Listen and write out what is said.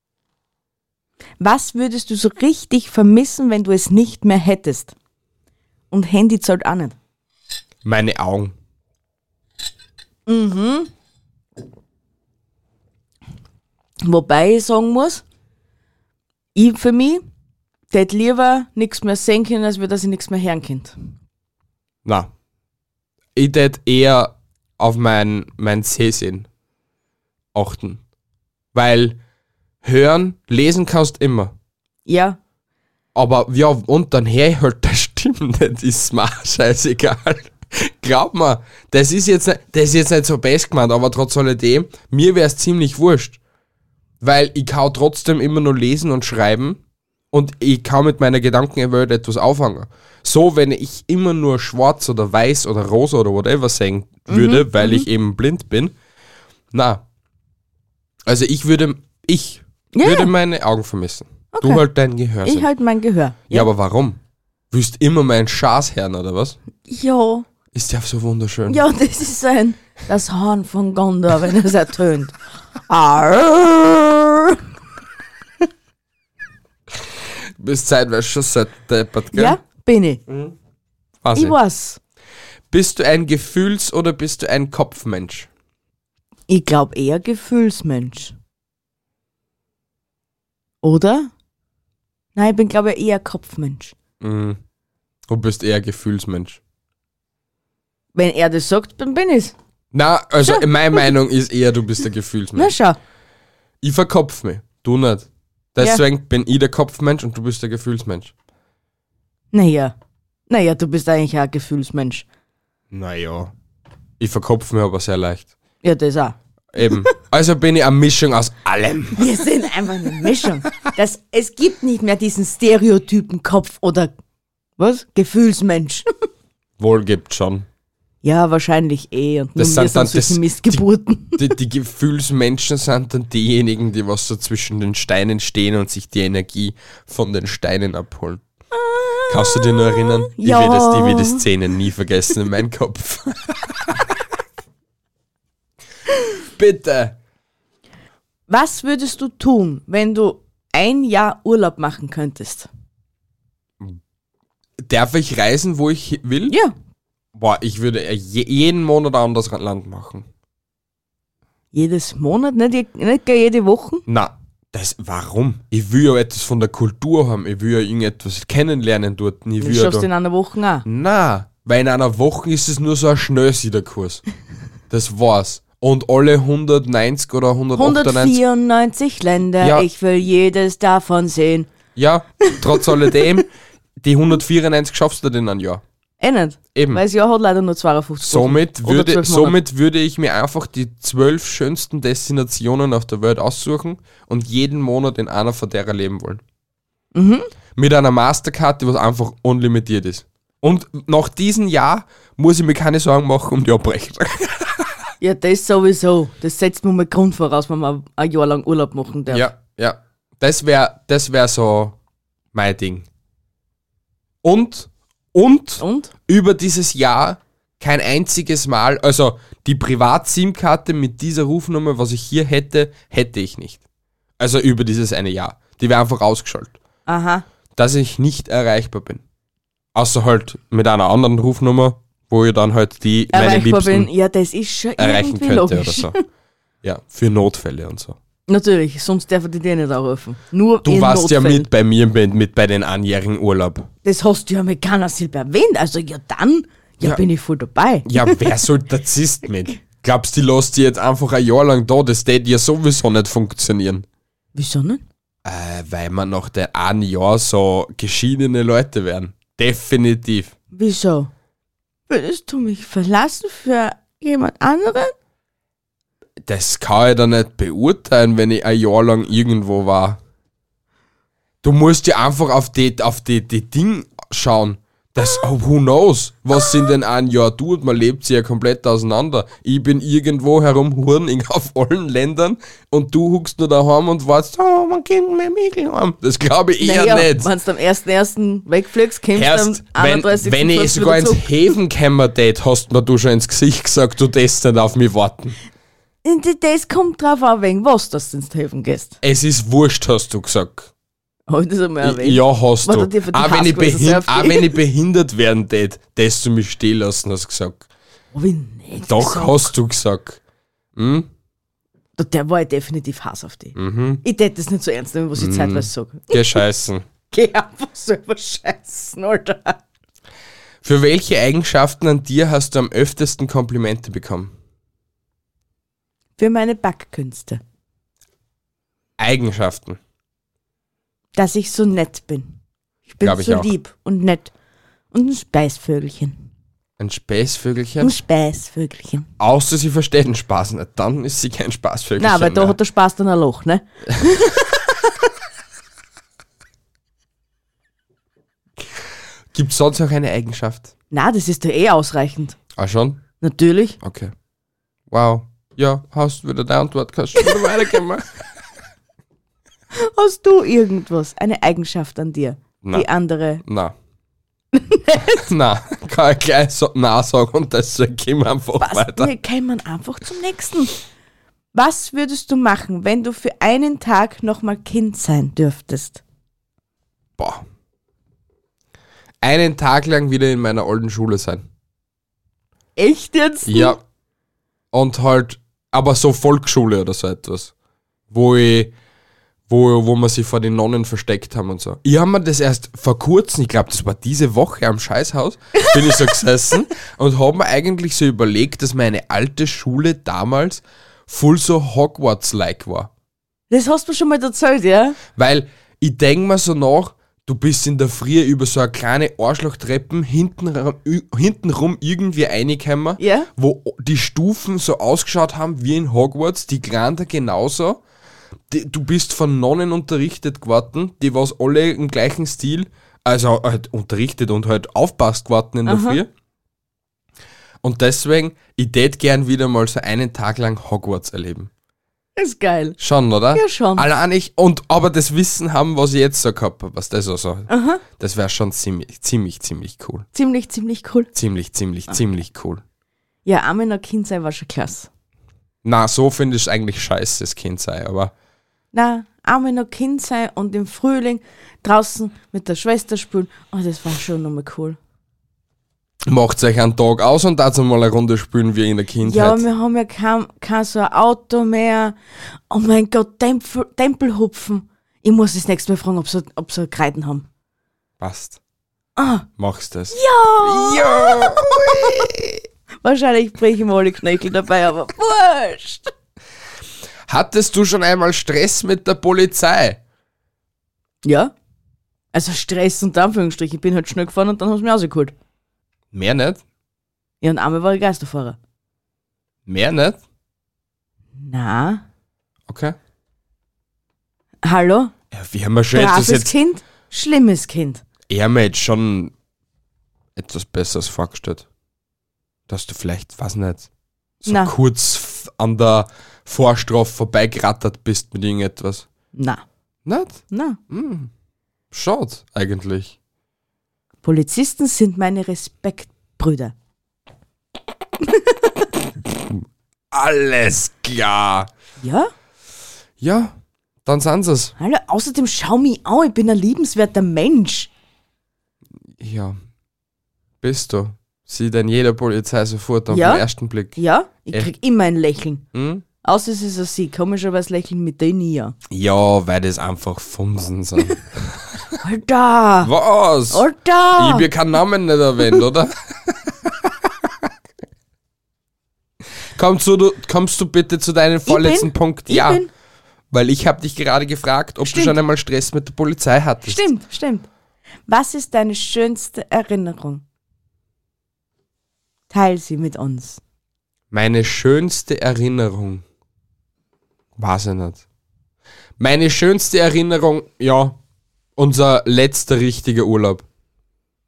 Was würdest du so richtig vermissen, wenn du es nicht mehr hättest? Und Handy zahlt auch nicht. meine Augen. Wobei ich sagen muss, ich für mich tät lieber nichts mehr sehen können, als wir, dass ich nichts mehr hören könnt. Na, ich tät eher auf mein, mein Sehsinn achten. Weil hören, lesen kannst immer. Ja, Aber ja, und dann hör ich halt, das stimmt nicht, ist mir auch scheißegal. Glaub mir, das ist jetzt nicht, das ist jetzt nicht so best gemeint, aber trotz alledem, mir wär's ziemlich wurscht. Weil ich kann trotzdem immer nur lesen und schreiben und ich kann mit meiner Gedankenwelt etwas auffangen. So, wenn ich immer nur schwarz oder weiß oder rosa oder whatever sehen Mhm, würde, weil ich eben blind bin. Na. Also ich würde, ich Ja, würde ja. meine Augen vermissen. Du Okay. halt dein Gehör. ich halt mein Gehör. Ja, aber warum? Willst immer meinen Schaß hören, oder was? Ja, Ist ja so wunderschön. ja, das ist ein, das Horn von Gondor, wenn es ertönt. Arrrrrr. Bist zeitweise schon seit deppert, gell? Ja, bin ich. Weiß Ich ich. weiß. Bist du ein Gefühls- oder bist du ein Kopfmensch? Ich glaube eher Gefühlsmensch. Oder? Nein, ich bin glaube ich eher Kopfmensch. Mhm. Du bist eher Gefühlsmensch. Wenn er das sagt, dann bin ich's. Na, also Ja. meine Meinung ist eher, du bist der Na Gefühlsmensch. schau. Ich verkopf mich, du nicht. Deswegen bin ich der Kopfmensch und du bist der Gefühlsmensch. Naja. Naja, du bist eigentlich auch ein Gefühlsmensch. Naja. Ich verkopf mich aber sehr leicht. Ja, das auch. Eben. also bin ich eine Mischung aus allem. Wir sind einfach eine Mischung. Das, es gibt nicht mehr diesen Stereotypen Kopf oder was? Gefühlsmensch. Wohl gibt schon. Ja, wahrscheinlich eh. Und nur Das wir sind sind dann solche das- Missgeburten. die, die Gefühlsmenschen sind dann diejenigen, die was so zwischen den Steinen stehen und sich die Energie von den Steinen abholen. Kannst du dich noch erinnern? Ja. Ich will, das, ich will die Szene nie vergessen in meinem Kopf. Bitte. Was würdest du tun, wenn du ein Jahr Urlaub machen könntest? Darf ich reisen, wo ich hi- will? Ja. Boah, ich würde je- jeden Monat ein anderes Land machen. Jedes Monat, nicht, je- nicht gar jede Woche? Na, das, warum? Ich will ja etwas von der Kultur haben. Ich will ja irgendetwas kennenlernen dort. Ich will Das ja schaffst da- du in einer Woche auch. Na, weil in einer Woche ist es nur so ein Schnellsiederkurs. Das war's. Und alle 190 oder 198. 194 Länder, Ja. ich will jedes davon sehen. Ja, trotz alledem, die 194 schaffst du denn ein Jahr. Eh nicht. Eben. Weil das Jahr hat leider nur 52 Hm. Somit Wochen. Oder würde, 12 Monate. somit würde ich mir einfach die zwölf schönsten Destinationen auf der Welt aussuchen und jeden Monat in einer von derer leben wollen. Mhm. Mit einer Mastercard, die was einfach unlimitiert ist. Und nach diesem Jahr muss ich mir keine Sorgen machen um die Abrechnung. Ja, das sowieso. Das setzt nun mal Grund voraus, wenn man ein Jahr lang Urlaub machen darf. Ja, ja. Das wäre das wär so mein Ding. Und, und, Und? über dieses Jahr kein einziges Mal, also die Privat-SIM-Karte mit dieser Rufnummer, was ich hier hätte, hätte ich nicht. Also über dieses eine Jahr. Die wäre einfach ausgeschaltet. Aha. Dass ich nicht erreichbar bin. Außer halt mit einer anderen Rufnummer, wo ich dann halt die meine Erreichbar Liebsten bin. Ja, das ist schon erreichen irgendwie könnte oder logisch. so. Ja, für Notfälle und so. Natürlich, sonst darf er die dir nicht anrufen. Nur Du in warst ja Notfällen. mit bei mir mit, mit bei den einjährigen Urlaub. Das hast du ja mit keiner Silber erwähnt. Also ja dann, ja, Ja. bin ich voll dabei. Ja, wer soll Narzisst mit? Glaubst du, die lässt die jetzt einfach ein Jahr lang da? Das tät ja sowieso nicht funktionieren. Wieso nicht? Äh, weil man nach der einen Jahr so geschiedene Leute werden. Definitiv. Wieso? Würdest du mich verlassen für jemand anderen? Das kann ich da nicht beurteilen, wenn ich ein Jahr lang irgendwo war. Du musst ja einfach auf die, auf die, die Ding schauen. Das, oh, who knows, was sie in den ein Jahr tut. Man lebt sie ja komplett auseinander. Ich bin irgendwo herumhuren in- auf allen Ländern und du huckst nur daheim und wartest, oh, mein Kind, mein Mädel haben. Das glaube ich eher nicht. Wenn du am 1.1. wegfliegst, kommst du am Erst, wenn, 31. wenn ich sogar ins Häfen gekommen tät, hast mir du schon ins Gesicht gesagt, du darfst nicht auf mich warten. Und Das kommt drauf an, wegen was dass du ins Häfen gehst. Es ist wurscht, hast du gesagt. Habe ich das einmal erwähnt? Ja, hast Warte, du. die- also die Auch wenn, ich Haskell ist das behind, nervt auch mich. wenn ich behindert werden tät, das du mich stehen lassen, hast du gesagt. Hab ich nicht Doch, gesagt. hast du gesagt. Da- Der war ja definitiv Hass auf dich. Mhm. Ich tät das nicht so ernst nehmen, was ich zeitweise sage. Gescheißen. Geh einfach selber scheißen, Alter. Für welche Eigenschaften an dir hast du am öftesten Komplimente bekommen? Für meine Backkünste. Eigenschaften. Dass ich so nett bin. Ich bin Glaub ich so auch. lieb und nett. Und ein Speisvögelchen. Ein Ein Spaßvögelchen? Speisvögelchen. Außer sie versteht den Spaß nicht, dann ist sie kein Spaßvögelchen. Na, aber da mehr. hat der Spaß dann ein Loch, ne? Gibt sonst noch eine Eigenschaft? Na, das ist ja eh ausreichend. Ah, schon? Natürlich. Okay. Wow. Ja, hast du wieder deine Antwort, kannst schon wieder weiterkommen. Hast du irgendwas, eine Eigenschaft an dir, Na. die andere Na. Na, kann ich gleich so, na sagen und das gehen wir einfach passt? weiter. Wir kämen einfach zum nächsten. Was würdest du machen, wenn du für einen Tag nochmal Kind sein dürftest? Boah. Einen Tag lang wieder in meiner alten Schule sein. Echt jetzt? Ja. Und halt, aber so Volksschule oder so etwas. Wo ich, wo, wo wir sie vor den Nonnen versteckt haben und so. Ich habe mir das erst vor kurzem, ich glaube, das war diese Woche am Scheißhaus, bin ich so gesessen und habe mir eigentlich so überlegt, dass meine alte Schule damals voll so Hogwarts-like war. Das hast du schon mal erzählt, ja? Weil ich denke mir so nach, du bist in der Früh über so eine kleine Arschlochtreppen hintenrum, hintenrum irgendwie reingekommen, Ja. wo die Stufen so ausgeschaut haben wie in Hogwarts, die Grander genauso. Die, du bist von Nonnen unterrichtet geworden, die was alle im gleichen Stil, also halt unterrichtet und halt aufpasst geworden in der Früh. Und deswegen, ich tät gern wieder mal so einen Tag lang Hogwarts erleben. Ist geil. Schon, oder? Ja, schon. Allein ich, und aber das Wissen haben, was ich jetzt so gehabt habe, was das so so. Das wäre schon ziemlich, ziemlich, ziemlich cool. Ziemlich, ziemlich cool. Ziemlich, ziemlich, ziemlich cool. Ja, einmal noch Kind sein war schon klasse. Na, so finde ich es eigentlich scheiße, das Kind sei, aber Na, einmal noch Kind sein und im Frühling draußen mit der Schwester spielen. Oh, das war schon nochmal cool. macht euch einen Tag aus und dazu mal eine Runde spielen wir in der Ja, Kindheit. aber wir haben ja kein, kein so ein Auto mehr. Oh mein Gott, Tempel, Tempelhupfen. Ich muss das nächste Mal fragen, ob sie, ob sie Kreiden haben. Passt. Ah. Machst das. Ja! Ja! Wahrscheinlich brechen wir alle Knöchel dabei, aber wurscht. Hattest du schon einmal Stress mit der Polizei? Ja. Also Stress und Anführungsstrich. Ich bin halt schnell gefahren und dann hast du mich rausgeholt. Mehr nicht? Ja, und einmal war ich Geisterfahrer. Mehr nicht? Na, Okay. hallo? Ja, wir haben ja schon jetzt das Braves jetzt. Kind, schlimmes Kind. ich habe mir jetzt schon etwas Besseres vorgestellt. Dass du vielleicht, weiß nicht, so Na. kurz f- an der Vorstrafe vorbeigerattert bist mit irgendetwas. Na, Nicht? na. Hm. Schade, eigentlich. Polizisten sind meine Respektbrüder. Alles klar. Ja? Ja, dann sind es. Hallo, außerdem schau mich an, ich bin ein liebenswerter Mensch. Ja. Bist du. Sieht denn jeder Polizei sofort auf Ja. den ersten Blick. Ja, ich Echt? krieg immer ein Lächeln. Hm? Außer es ist ein Sie, komischerweise lächeln mit denen ja. Ja, weil das einfach Funsen sind. Alter! Was? Ich Alter! hab ja keinen Namen nicht erwähnt, oder? kommst, du, du, kommst du bitte zu deinem vorletzten bin- Punkt? ich ja, bin- weil ich habe dich gerade gefragt, ob Stimmt. du schon einmal Stress mit der Polizei hattest. Stimmt, stimmt. Was ist deine schönste Erinnerung? Teil sie mit uns. Meine schönste Erinnerung. Weiß ich nicht. Meine schönste Erinnerung, ja, unser letzter richtiger Urlaub.